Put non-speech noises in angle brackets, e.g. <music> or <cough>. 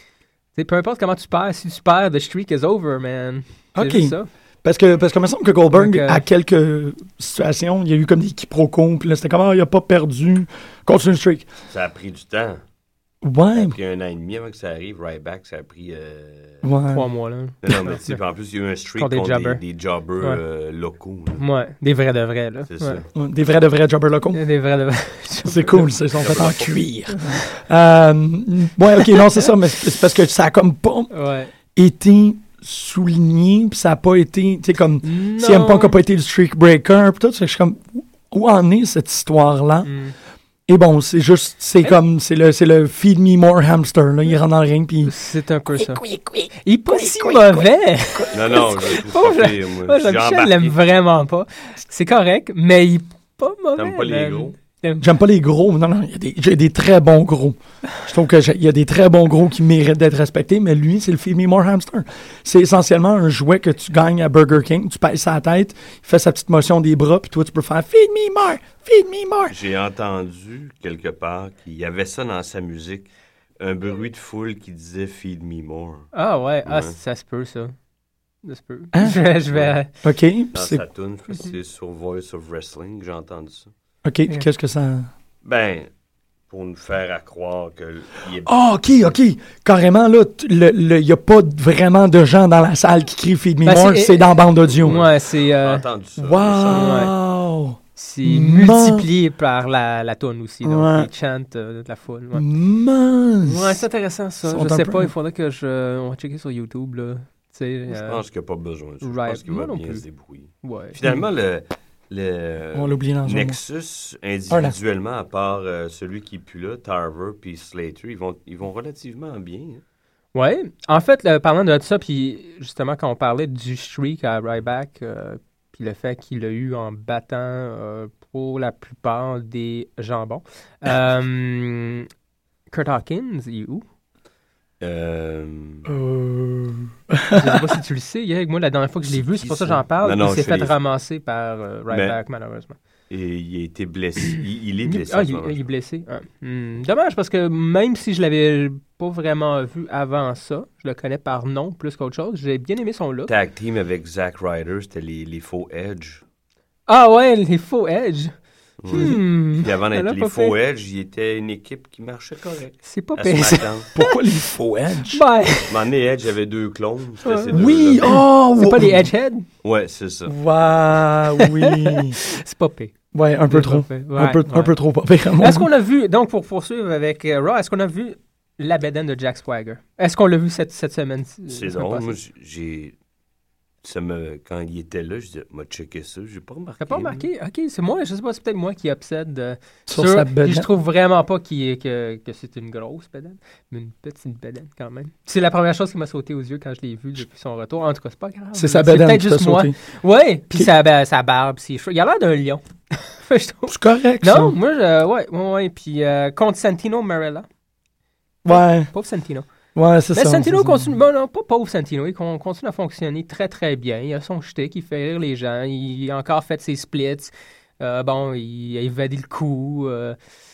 C'est peu importe comment tu perds, si tu perds, the streak is over, man. C'est Ok. juste ça. Parce que, parce que me semble que Goldberg, Donc, euh, à quelques situations, il y a eu comme des quiproquos, puis là, c'était comme, ah, il a pas perdu. Continue le streak. Ça a pris du temps. Ça Ouais, a pris un an et demi avant que ça arrive. Right back, ça a pris. euh, ouais. Trois mois, là. Non, non, <laughs> mais tu sais, puis en plus, il y a eu un streak Contre contre, des des, jobbers. des jobbers Ouais. euh, locaux. là. Ouais, des vrais de vrais, là. C'est Ouais. ça. Ouais, Des vrais de vrais jobbers locaux. Des vrais de vrais. <laughs> C'est cool, c'est- ils sont faits en cuir. <laughs> Euh, ouais, ok, non, c'est ça, mais c'est c'est parce que ça a comme pas Ouais. été souligné, puis ça a pas été, tu sais, comme CM Non. Punk a pas été le streak breaker, puis tout, ça, je suis comme, où- où en est cette histoire-là? Hmm. Et bon, c'est juste, c'est comme, c'est le, c'est le feed me more hamster, là, il rentre dans le ring, puis C'est un peu ça. Il est pas si mauvais. Non, non, je le trouve Oh, pas je- pire, moi. <laughs> Moi, J'ai Jean-Michel embarqué. l'aime vraiment pas. C'est correct, mais il est pas mauvais. T'aimes pas les man. gros? T'aimes- j'aime pas les gros, non, non, il y a des- j'ai des très bons gros. Je trouve que j'ai- il y a des très bons gros qui méritent d'être respectés, mais lui, c'est le Feed Me More Hamster. C'est essentiellement un jouet que tu gagnes à Burger King, tu pèses sa tête, il fait sa petite motion des bras, puis toi, tu peux faire Feed Me More, Feed Me More. J'ai entendu quelque part qu'il y avait ça dans sa musique. Un bruit de foule qui disait Feed me more. Ah ouais, ah, Ouais. ça se peut, ça. Ça se peut. Hein? <laughs> Je vais. Je vais... OK, puis Ah, Dans c'est- sa tune, Mhm. c'est sur Voice of Wrestling, que j'ai entendu ça. OK, puis qu'est-ce que ça. Ben, pour nous faire à croire que l- il est Ah, OK, OK. Carrément, là, t- le- le- il n'y a pas d- vraiment de gens dans la salle qui crient Feed Me Ben, More, c'est- c'est dans bande audio. Ouais, c'est euh, entendu ça. Wow! c'est Man. multiplié par la, la toune aussi. Donc, Ouais. les chants euh, de la foule. Ouais, Euh, Mince! Ouais, c'est intéressant, ça. Sont Je un sais peu- pas, il faudrait que je. On va checker sur YouTube, là. Tu sais. Je euh, pense qu'il n'y a pas besoin de ça. Je Right. pense qu'il Moi va non bien plus. se débrouiller. ouais. Finalement, le, le On l'oublie dans un mois. Nexus, individuellement, à part euh, celui qui pue là, Tarver puis Slater, ils vont, ils vont relativement bien. hein. Ouais. En fait, là, parlant de ça, puis justement, quand on parlait du streak à Ryback, euh, puis le fait qu'il l'a eu en battant euh, pour la plupart des jambons, <laughs> euh, Kurt Hawkins, il est où? Euh, Je sais pas si tu le sais, Yannick. Moi, la dernière fois que je l'ai vu, c'est qui pour ça que ça? j'en parle, Non, non, il s'est je fait l'ai- ramasser par euh, Mais- Ryback, malheureusement. Et il a <coughs> été blessé. Il, il est blessé. Ah, en ce il, moment, il je est blessé. Ah. Hmm, Dommage parce que même si je l'avais pas vraiment vu avant ça, je le connais par nom plus qu'autre chose. J'ai bien aimé son look. Tag team avec Zack Ryder, c'était les, les faux Edge. Ah ouais, les faux Edge. Ouais. Hmm, Puis avant Elle a d'être les pas faux fait. Oh, ben, Edge, il était une équipe qui marchait correct. c'est pas À payé. <laughs> SmackDown. Pourquoi les faux Edge? Ben, À un moment donné, Edge avait deux clones. Ah, c'était ces Oui! deux-là. Oh! c'est pas des Edgeheads. Ouais, c'est ça. Waouh, <laughs> oui. C'est pas payé. Ouais, un peu trop. Parfait. un, Ouais, peu, un ouais. peu trop, pas pire à Oh. mon Est-ce goût. qu'on a vu, donc pour poursuivre avec euh, Raw, est-ce qu'on a vu la bedaine de Jack Swagger? Est-ce qu'on l'a vu cette, cette semaine? C'est drôle. Moi, j- j'ai. Ça me... Quand il était là, je disais, m'a checké ça. J'ai pas remarqué. T'as pas remarqué? Ok, c'est moi, je sais pas, c'est peut-être moi qui obsède euh, Sur sur- sa puis bedaine. Je trouve vraiment pas qu'il- que, que c'est une grosse bedaine, mais une petite bedaine quand même. C'est la première chose qui m'a sauté aux yeux quand je l'ai vu depuis son retour. En tout cas, c'est pas grave. C'est sa bedaine peut-être qui t'a juste moi. sauté. Ouais, puis Qui- sa, ba- sa barbe, ses cheveux. Il a l'air d'un lion. <laughs> je trouve. C'est correct, Non, moi, je, ouais, ouais, ouais. Puis euh, contre Santino Marella. ça. Ouais, Pauvre Santino. ouais, c'est ça. Mais Ben, Santino c'est ça. continue. Bon, non, pas pauvre Santino. Il con- continue à fonctionner très, très bien. Il a son shtick, il fait rire les gens. Il a encore fait ses splits. Euh, bon, il a évadé le coup. euh,